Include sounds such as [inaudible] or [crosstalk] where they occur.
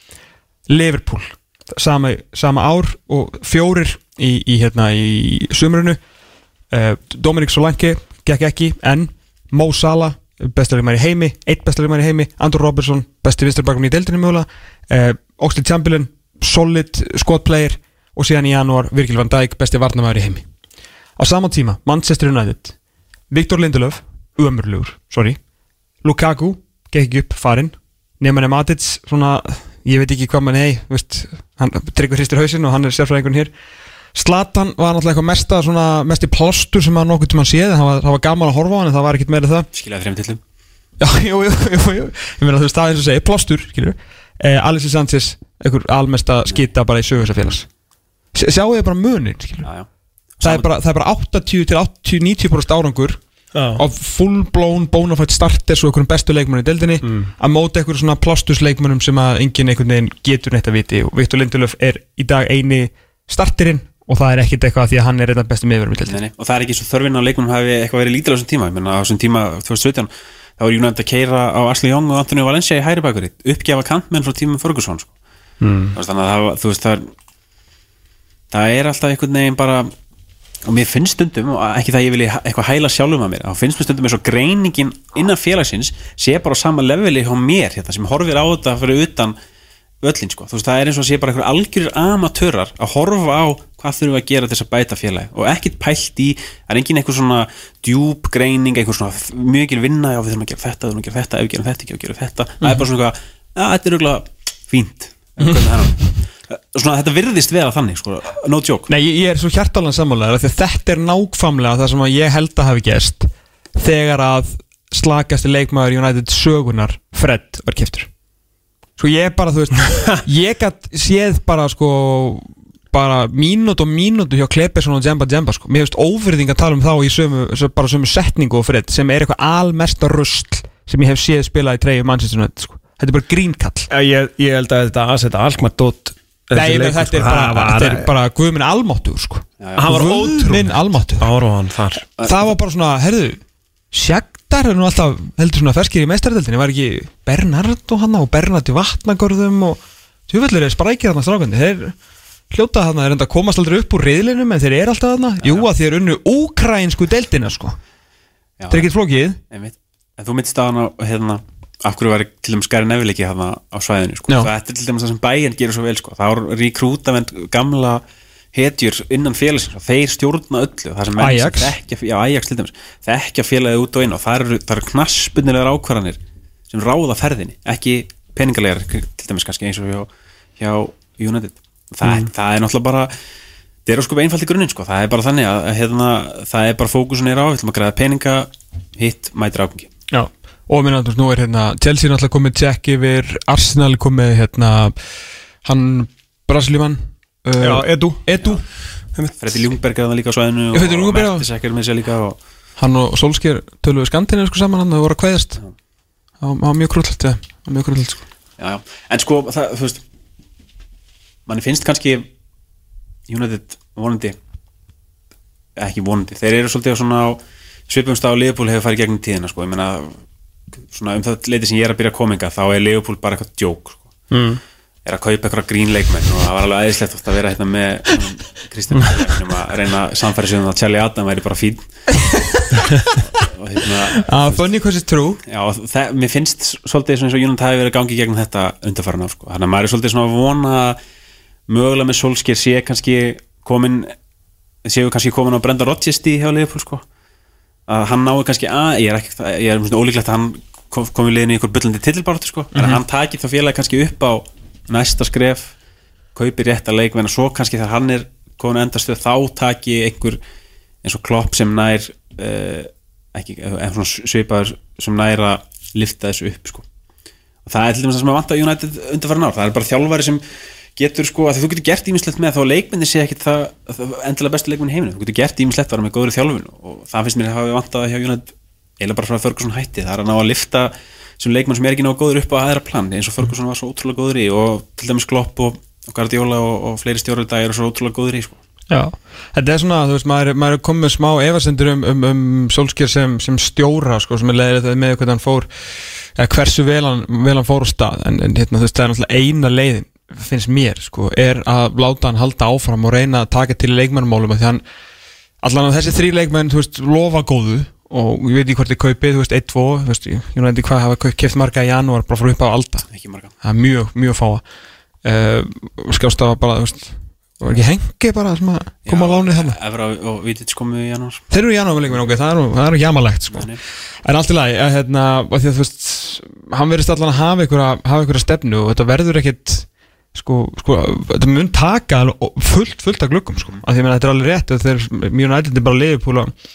Liverpool, sama, sama ár og fjórir í, í, hérna, í sumrunu uh, Dominik Solanke gekk ekki en Mo Salah bestalegmar í heimi, eitt bestalegmar í heimi Andrew Robertson, besti visturbakun í deildinu mjögulega uh, Oxlade Chamberlain solid squad player og síðan í janúar Virgil van Dijk, besti varnamæður í heimi. Á sama tíma, Manchester United Viktor Lindelöf, umurlugur sorry, Lukaku gekk upp farinn, Neyman Matic svona, ég veit ekki hvað mann hei, hann tryggur hristir hausinn og hann er sérfræðingun hér Slatan var náttúrulega eitthvað mesta, svona, mesti plástur sem maður nokkuð tíma séð, það var, það var gaman að horfa á hann en það var ekkert meira það. Tillum Já, [laughs] jú, jú, jú, jú. Ég meina þú veist það eins og segja, plástur, skilur eh, Alexis Sanchez, einhver almesta skita bara í sögu þessa félags. Sjáu þið bara munin, já það er, bara, það er bara 80 til 80-90% árangur Já. á full blown bonafide starters og einhverjum bestu leikmennum í deildinni að móta einhverjum svona plástusleikmennum sem að enginn einhvern veginn getur neitt að viti. Og Viktor Lindelöf er í dag eini starterinn og það er ekkit eitthvað því að hann er einn af bestu miðverðum í deildinni Nei, nei. Og það er ekki svo þörfin á leikmum hafi eitthvað verið lítil á þessum tíma Ég menna á þessum tíma 2017 þá var United að keira á Asli Young og Antonio Valencia í hæri bakari uppgefa kantmenn frá tímum Ferguson sko. mm. þannig að það, veist það er, það er alltaf einhvern veginn bara og mér finnst stundum og ekki það ég vilji ha- eitthvað hæla sjálfum að mér þá finnst mér stundum eins og greiningin innan félagsins sé bara á sama leveli hjá mér hérna, sem horfir á þetta fyrir utan völlin sko, þú veist það er eins og sé bara einhver algjörir amatörar að horfa á hvað þurfum við að gera til þess að bæta félagi og ekkit pælt í, það er engin einhver svona djúb greining, einhver svona mjög vinna, já við þurfum að gera þetta, við þurfum að gera þetta ef við gerum þetta ekki, við gerum þetta, það er bara svona eitthvað, já þetta er auðvitað fínt. Er. svona þetta virðist vera þannig sko, no joke. Nei, ég, er svo hjartalega sammálaður að þetta er nákvæmlega það sem Sko ég bara, þú veist [laughs] ég gætt séð bara sko bara mínút og mínútu hjá Klepeson og Djemba Djemba sko. Mér finnst óverðing að tala um þá í sömu, sö- bara sömu setningu og Fred sem er eitthvað almesta rusl sem ég hef séð spila í treyju Manchester United sko. Þetta er bara grínkall. Ég, ég held að þetta aðsetta Alkmaar dót Nei, veit, þetta er bara, þetta er bara Guðminn Almáttur sko. Var Guðminn Almáttur Það var bara svona, herðu Sjagdar er nú alltaf heldur svona ferskir í meistaradeldinni Var ekki Bernardo hann og Bernard í vatnagörðum og Tjúfellur er sprækir hann strákandi Þeir hljóta hann að reynda að komast aldrei upp úr riðlinum En þeir eru alltaf hann Jú að þeir unnu úkrænsku deildina sko. Þetta er ekkert flókið. En þú myndist á hana hérna, af hverju var til dæmis Gary Neville ekki hérna á svæðinu sko. Það er til dæmis það sem bæinn gerir svo vel sko. það er rekrútavend gamla hetjur innan félagsins og þeir stjórna öllu Ajax. þekkja, já, Ajax til dæmis þekkja félagið út og inn og það eru, eru knassbunnilegar ákvarðanir sem ráða ferðinni ekki peningalegar til dæmis kannski eins og hjá, hjá United. Það, það er náttúrulega bara það er sko einfalt í grunninn sko, það er bara þannig að hérna, það er bara fókusun er á, við ætlum að græða peninga hitt mætir ágengi Já Og minna, nú er hérna Chelsea náttúrulega komið Jack yfir Arsenal komið hérna Hann Brasilíman uh, Já, Edu Edu Freddi Ljungberg er það líka á svæðinu Freddi Ljungberg, já. Mertesacker með sér líka og, Hann og Solskjær töluðu skandinu sko saman hann og voru að kveðast Það var mjög krúllett ja. Það var mjög krúllett sko já, já. en sko það, þú veist manni finnst kannski United vonandi ekki vonandi, þeir eru svolítið á svona á svipumst á Liverpool hefur farið gegnum tíðina sko, ég meina svona um það leiti sem ég er að byrja að kominga þá er Liverpool bara eitthvað djók sko. mm. Er að kaupa eitthvað grínleikmenn og það var alveg aðeinslegt að vera hérna með um, Kristján sem að reyna samfæri sig um að Charlie Adam væri bara fín og hérna Að [laughs] funny cause it's true Já, það, mér finnst svolítið eins og United hafi verið að gangi gegn þetta undarfæran af sko. þannig að maður er svolítið svona að vona mögulega með Solskjær sé kannski komin séu kannski komin á Brenda Rodgers í hjá Liverpool sko. að hann nái kannski að ég er, ekki, ég er ólíklegt að hann kom, komi liðin í ykkur byllandi tillbáratu sko. en að hann taki þá félagi kannski upp á næsta skref kaupi rétt að leikvenna svo kannski þegar hann er komin að endastuð þá taki einhver eins og Klopp sem nær uh, ekki, en svona svipaður sem nær að lifta þessu upp sko. og það er til dæmis það sem að vanta United undarfæra ár, það er bara þjálfari sem getur sko, að þú getur gert ímislegt með þá leikminni sé ekkit það, það endilega bestu leikminni heiminu, þú getur gert ímislegt bara með góðri þjálfun og það finnst mér að hafa vantað hjá United eiginlega bara frá að Ferguson hætti, það er að ná að lifta sem leikmann sem er ekki ná góður upp á aðra plan eins og Ferguson var svo ótrúlega góður í og til dæmis Klopp og, og Guardiola og, og fleiri stjórnir dag eru svo ótrúlega góður í sko. Já, þetta er svona, þú veist, maður, maður er komið smá efasendur um, um, um Solskjær sem, sem stjóra, sko, sem er leiðir þetta með hvernig hann fór, eða hversu vel hann, vel hann fór á stað, en, en hérna, þú veist, það er náttúrulega eina leiðin finnst mér sko, er að láta hann halda áfram og reyna að taka til leikmannmálum því hann, allan að þessi þrý leikmenn þú veist, lofa góðu og ég veit ekki hvort þið kaupið, þú veist, 1-2 þú veist, ég veit ekki hvað hafa keft marga í janúar bara frá upp á marga. Það er mjög, mjög fáa. Uh, skjást að bara, þú veist var ekki hengi bara sem að koma á lánið þarna? Evra og, og Vitits komu í janúar. Þeir eru í janúar leikmenn, ok, það er, það er jamalegt sko. En allt í lagi, að, hérna, að því að þú veist, hann verðist allan að hafa einhverja, stefnu og þetta verður ekkit, sko, sko, þetta mun taka fullt, fullt af glukkum, sko, að því að þetta er alveg rétt að þeir, mjög nættindi bara liðupúla